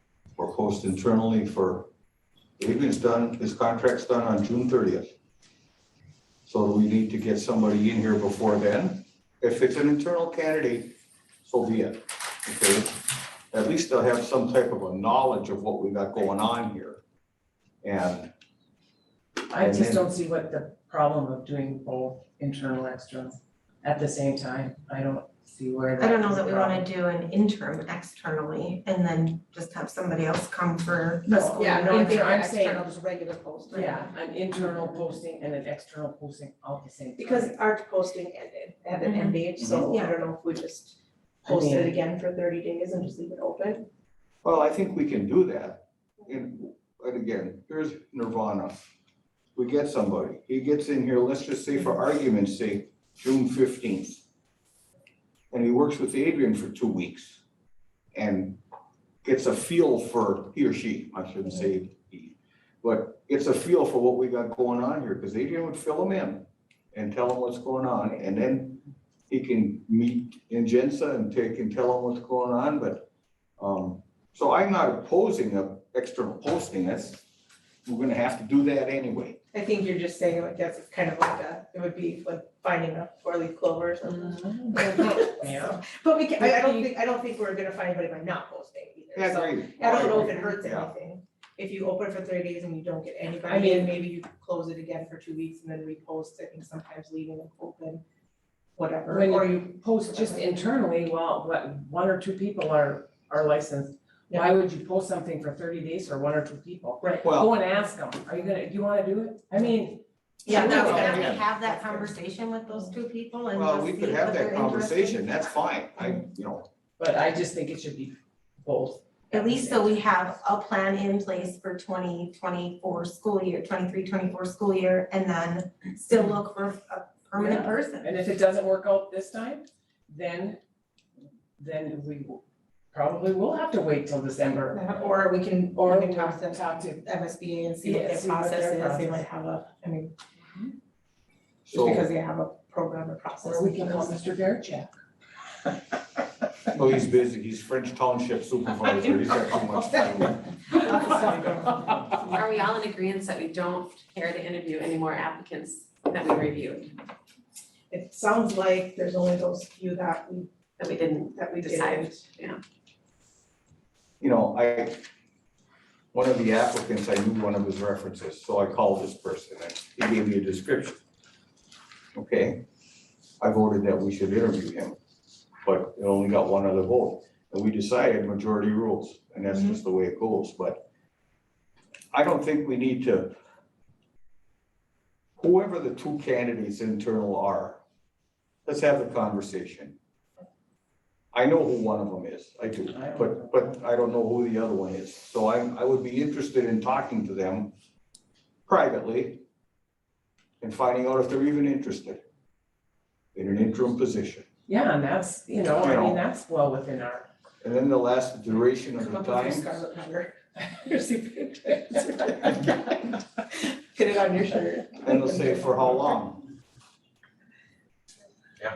Or post internally for, Adrian's done, his contract's done on June thirtieth. So do we need to get somebody in here before then? If it's an internal candidate, so be it, okay? At least they'll have some type of a knowledge of what we got going on here. And, I And just then- don't see what the problem of doing both internal, external at the same time. I don't see where I that don't know is a that we problem. wanna do an interim externally and then just have somebody else come for the No, school. yeah, no, year. I think I'm saying- just regular posting. Yeah, an internal posting and an external posting all at the same time. Because our posting ended, had an end date, so I don't know if we just Mm-hmm. I post it mean- again for thirty days and just leave it open. well, I think we can do that. And, and again, here's Nirvana. We get somebody, he gets in here, let's just say for argument's sake, June fifteenth. And he works with Adrian for two weeks and gets a feel for, he or she, I shouldn't say he. But gets a feel for what we got going on here, because Adrian would fill him in and tell him what's going on, and then he can meet Ingenza and take and tell him what's going on, but, um, so I'm not opposing a external posting, that's, we're gonna have to do that anyway. I think you're just saying like that's kind of like a, it would be like finding a four-leaf clover or something. Mhm. Yeah. But we can, I I don't think, I don't think we're gonna find anybody by not posting either, so agree. I don't know if it hurts Yeah. anything. If you open for thirty days and you don't get I anybody, mean- and maybe you close it again for two weeks and then repost it and sometimes leaving it open, whatever, When or you, Post just internally, well, what, one or two people are, are licensed. Why would you post something for thirty days for one or two people? right, Well, Go and ask them, are you gonna, do you wanna do it? I mean, Yeah, Sure. now we have Yeah. to have that conversation with those two people and well, just we see could if have they're that conversation, interested. that's fine, I, you know, but I just think it should be both. At least so we have a plan in place for twenty twenty-four school year, 23-24 school year, and then still look for a permanent Yeah. person. And if it doesn't work out this time, then, then we will- probably will have to wait till December. or we can, Or we can talk to them. talk to, MSBA and see what Yeah, their see what process their is, they process. might have a, I mean, just so, because they have a program or process. or we can call Mr. Verchak. oh, he's busy, he's French Township Supervisor, he's got too much time. Are we all in agreement that we don't care to interview any more applicants that we reviewed, It sounds like there's only those few that we, that we didn't that we did. decide? You know, I, one of the applicants, I knew one of his references, so I called this person, and he gave me a description. Okay, I voted that we should interview him, but it only got one other vote, and we decided majority rules, and that's just the way it goes, but I don't think we need to, whoever the two candidates internal are, let's have the conversation. I know who one of them is, I do, I don't know. but, but I don't know who the other one is, so I, I would be interested in talking to them privately and finding out if they're even interested in an interim position. Yeah, and that's, you know, I mean, that's well within our. And then the last duration of Come the up with your time, scarlet number. Here's your picture. Get it on your shirt. and they'll say for how long,